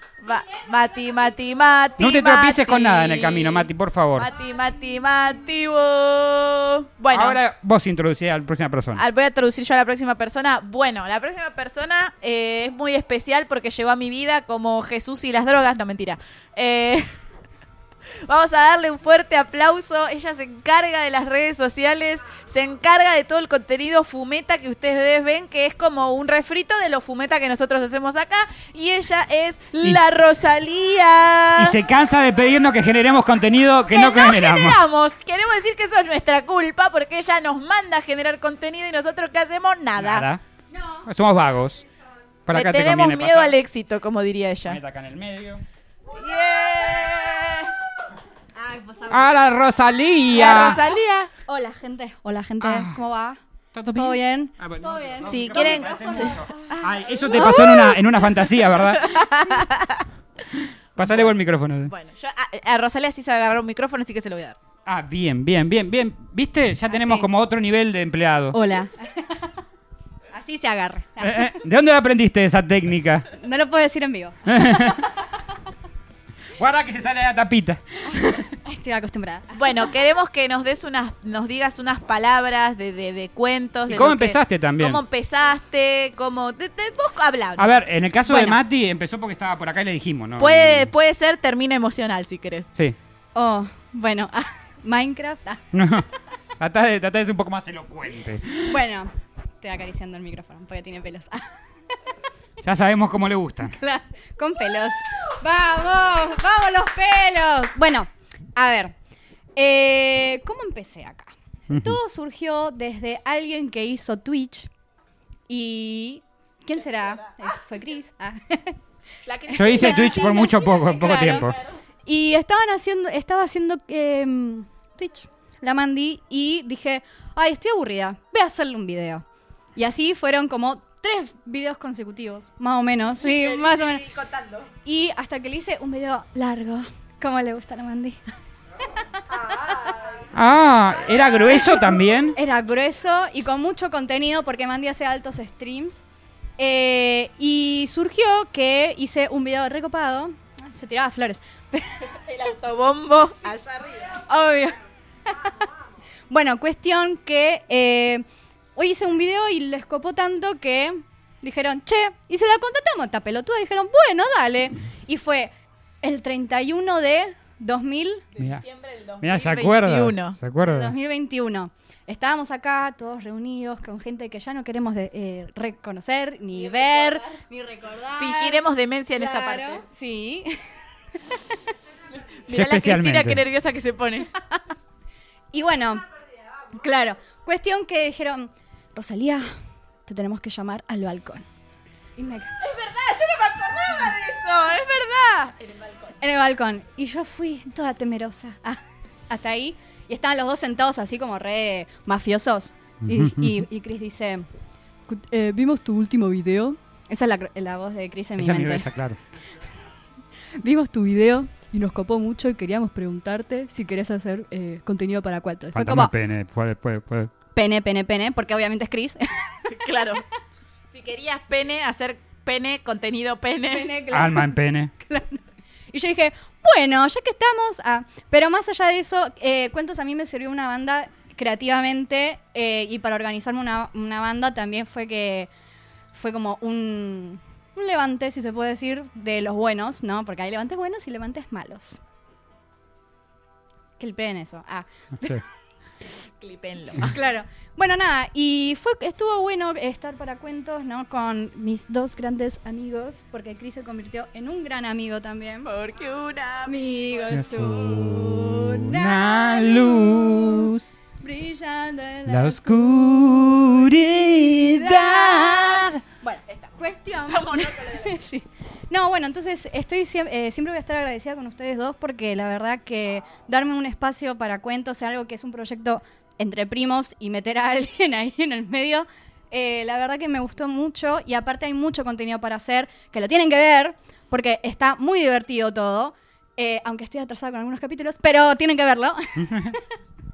Va- Mati, Mati, Mati. No te Mati. tropieces con nada en el camino, Mati, por favor. Mati, Mati, Mati. bo. Bueno. Ahora vos introducís a la próxima persona. Ah, Voy a traducir yo a la próxima persona. Bueno, la próxima persona eh, es muy especial porque llegó a mi vida como Jesús y las drogas. No, mentira. Eh, vamos a darle un fuerte aplauso. Ella se encarga de las redes sociales, se encarga de todo el contenido fumeta que ustedes ven, que es como un refrito de lo fumeta que nosotros hacemos acá. Y ella es Y- la Rosalía. Y se cansa de pedirnos que generemos contenido que, no generamos. generamos. Queremos decir que eso es nuestra culpa porque ella nos manda a generar contenido y nosotros que hacemos Nada. No. Somos vagos. Para Le acá te tenemos conviene miedo pasar. al éxito, como diría ella. Meta acá en el medio. Yeah. Ay, pues, ¡A La la Rosalía! Rosalía. Hola, gente. Hola, gente. Ah. ¿Cómo va? Todo bien. Ah, bueno, Todo no, bien. no, Si no, quieren- me parece sí. mucho. Ay, eso te pasó en una, en una fantasía, ¿verdad? Pasale vos el micrófono. Bueno, yo a, a Rosalía sí sabe agarrar un micrófono, así que se lo voy a dar. Ah, bien, bien, bien, bien. ¿Viste? Ya tenemos sí. como otro nivel de empleado. Hola. Así se agarra. Eh, eh, ¿De dónde la aprendiste esa técnica? No lo puedo decir en vivo. Guarda que se sale la tapita. Estoy acostumbrada. Bueno, queremos que nos des unas, nos digas unas palabras de, de- de cuentos. ¿Y de lo cómo que- empezaste también? ¿Cómo empezaste? ¿Cómo? de- de- vos hablá. A ver, en el caso de Bueno. Mati, empezó porque estaba por acá y le dijimos, ¿no? Puede, puede ser, termina emocional si querés. Sí. Oh, bueno. Minecraft. ah. No. Tratá de, tratá de ser un poco más elocuente. Bueno, estoy acariciando el micrófono porque tiene pelos. Ah, Ya sabemos cómo le gusta. claro, Con pelos. ¡Vamos! ¡Vamos los pelos! Bueno, a ver. eh, ¿Cómo empecé acá? Todo surgió desde alguien que hizo Twitch y... ¿Quién será? Es- fue Chris. Ah. La que- Yo hice Twitch por mucho poco, poco Claro. tiempo. Y estaban haciendo, estaba haciendo em, Twitch, la Mandy, y dije, ay, estoy aburrida, voy a hacerle un video. Y así fueron como tres videos consecutivos, más o menos, sí, más o menos. Contando. Y hasta que le hice un video largo, como le gusta a la Mandy. Ah, ¿era grueso también? Era grueso y con mucho contenido porque Mandy hace altos streams. Eh, y surgió que hice un video recopado, Ah, se tiraba flores, El autobombo allá arriba. Obvio. bueno, cuestión que eh, hoy hice un video y les copó tanto que dijeron, che, y se la contratamos esta pelotuda. Dijeron, bueno, dale. Y fue el 31 de 2000, Mira, Diciembre del 2021. mira, se acuerda. Se acuerda. 2021. Estábamos acá todos reunidos con gente que ya no queremos de- eh, reconocer, ni, ver, ni recordar. Fingiremos demencia en esa Claro, parte. Sí. Yo Mirá la Cristina especialmente. que nerviosa que se pone. Y bueno, claro, cuestión que dijeron, Rosalía, te tenemos que llamar al balcón. Y me- Yo no me acordaba de eso, es verdad. en el balcón. Y yo fui toda temerosa Ah, hasta ahí. Y estaban los dos sentados así como re mafiosos. Y, y, y Chris dice, "Cu- eh, vimos tu último video. Esa es la, cr- la voz de Chris en mi Ella me mente. besa, claro. Vimos tu video y nos copó mucho y queríamos preguntarte si querías hacer eh, contenido para cuánto. Fue Fantasma como pene, fue, fue, fue. pene, pene, pene, porque obviamente es Chris. Claro. Si querías pene, hacer pene, contenido pene. Pene, claro. Alma en pene. Y yo dije, bueno, ya que estamos. ah, Pero más allá de eso, eh, Cuentos a mí me sirvió una banda creativamente eh, y para organizarme una, una banda también fue que fue como un, un levante, si se puede decir, de los buenos, ¿no? Porque hay levantes buenos y levantes malos. Que el en eso. Ah. Sí. Clipenlo. Claro. Bueno, nada, y fue estuvo bueno estar para cuentos, ¿no? Con mis dos grandes amigos, porque Chris se convirtió en un gran amigo también. Porque una Amigo es Es una luz oh. luz, brillando en la la oscuridad. Bueno, esta cuestión. Estamos, ¿no? Sí. No, bueno, entonces estoy siem- eh, siempre voy a estar agradecida con ustedes dos porque la verdad que darme un espacio para cuentos, algo que es un proyecto entre primos y meter a alguien ahí en el medio, eh, la verdad que me gustó mucho y aparte hay mucho contenido para hacer que lo tienen que ver porque está muy divertido todo, eh, aunque estoy atrasada con algunos capítulos, pero tienen que verlo.